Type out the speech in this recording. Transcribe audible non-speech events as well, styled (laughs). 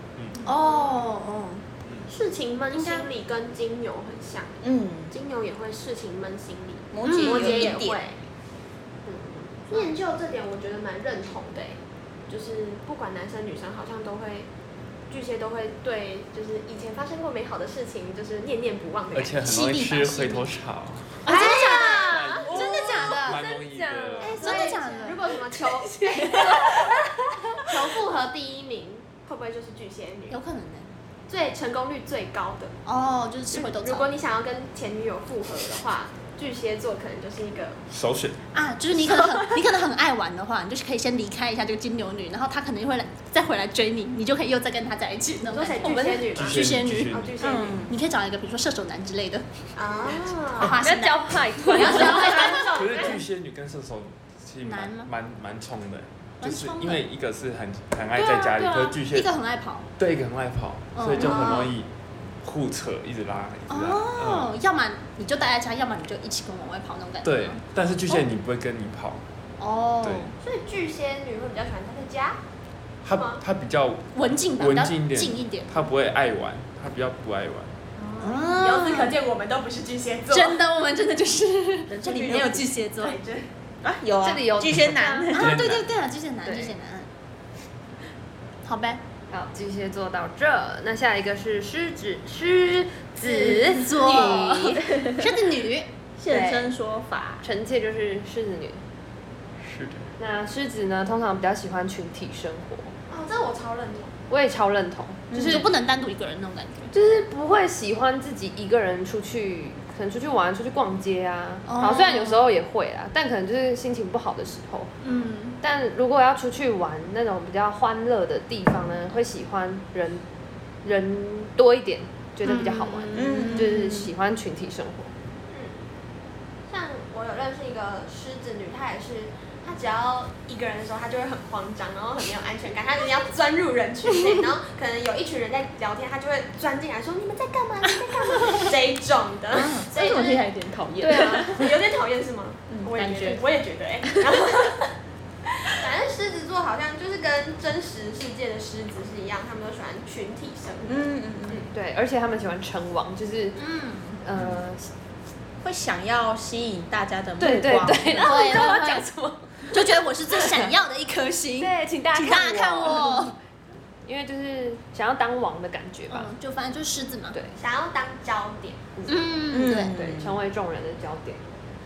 哦哦，事情闷心里跟金牛很像，嗯，金牛也会事情闷心里，嗯摩羯摩有羯也一会点，。嗯，念旧这点我觉得蛮认同的欸，就是不管男生女生，好像都会。巨蟹都会对，就是以前发生过美好的事情，就是念念不忘的而感觉。且很容易吃回头草，啊，真的假啊的？真的假的？蛮容易真的的。哎真的假的所以如果什 (laughs) 么求求复合第一名，会不会就是巨蟹女？有可能呢。最成功率最高的。哦，就是吃回头如草果你想要跟前女友复合的话，巨蟹座可能就是一个首选，啊，就是你可能很你可能很爱玩的话，你就是可以先离开一下这个金牛女，然后她可能会来再回来追你，你就可以又再跟她在一起那你种说感谁觉。巨蟹女吗？巨蟹女哦，巨蟹女嗯，你可以找一个比如说射手男之类的，啊，花不要心教坏，不你要学教会分手可是巨蟹女跟射手其实蛮哎难吗蛮蛮冲的，蛮就是冲的因为一个是很很爱对在啊家里，对可是啊，巨蟹一个很爱跑对一个很爱跑，嗯所以就很容易互扯，一直拉，一直拉。嗯，哦，要么你就待在家，要么你就一起跟我往外跑那种感觉。对，但是巨蟹你不会跟你跑，哦，对，所以巨蟹女会比较喜欢待在家，他吗他比较文静吧，比文较静一点静一点。他不会爱玩，他比较不爱玩。由由此可，见我们都不是巨蟹座。啊真的，我们真的就是这里没有巨蟹座啊，对，真啊，有啊，这里有巨蟹男，男对对对啊，巨蟹男，对巨蟹男。嗯好呗， (laughs) 好，巨蟹座到这，那下一个是狮子，狮子座女，狮子女，现身说法，臣妾就是狮子女。是的，那狮子呢，通常比较喜欢群体生活，哦，这我超认同。我也超认同，就就是是、不能单独一个人那种感觉。就是不会喜欢自己一个人出去，可能出去玩、出去逛街啊。哦好，虽然有时候也会啦，但可能就是心情不好的时候。嗯，但如果要出去玩那种比较欢乐的地方呢，会喜欢人人多一点，觉得比较好玩，嗯就是喜欢群体生活。像我有认识一个狮子女，她也是，她只要一个人的时候，她就会很慌张，然后很没有安全 (laughs) 感，她一定要钻入人群内，然后可能有一群人在聊天，她就会钻进来说：“你们在干嘛？你们在干 (laughs) 嘛？”这一种的，所以就是有点讨厌对啊，有点讨厌是吗？嗯我也感觉得觉，我也觉得 (laughs) 哎、然后反正狮子座好像就是跟真实世界的狮子是一样，他们都喜欢群体生活。嗯嗯嗯，对，而且他们喜欢称王，就是嗯，呃，会想要吸引大家的目对对光，对，然后你知道我要讲什么？就觉得我是最闪耀的一颗星。对，请大请家大看家看我，因为就是想要当王的感觉吧。嗯，就反正就是狮子嘛。对想要当焦点，嗯，对，对，成为众人的焦点。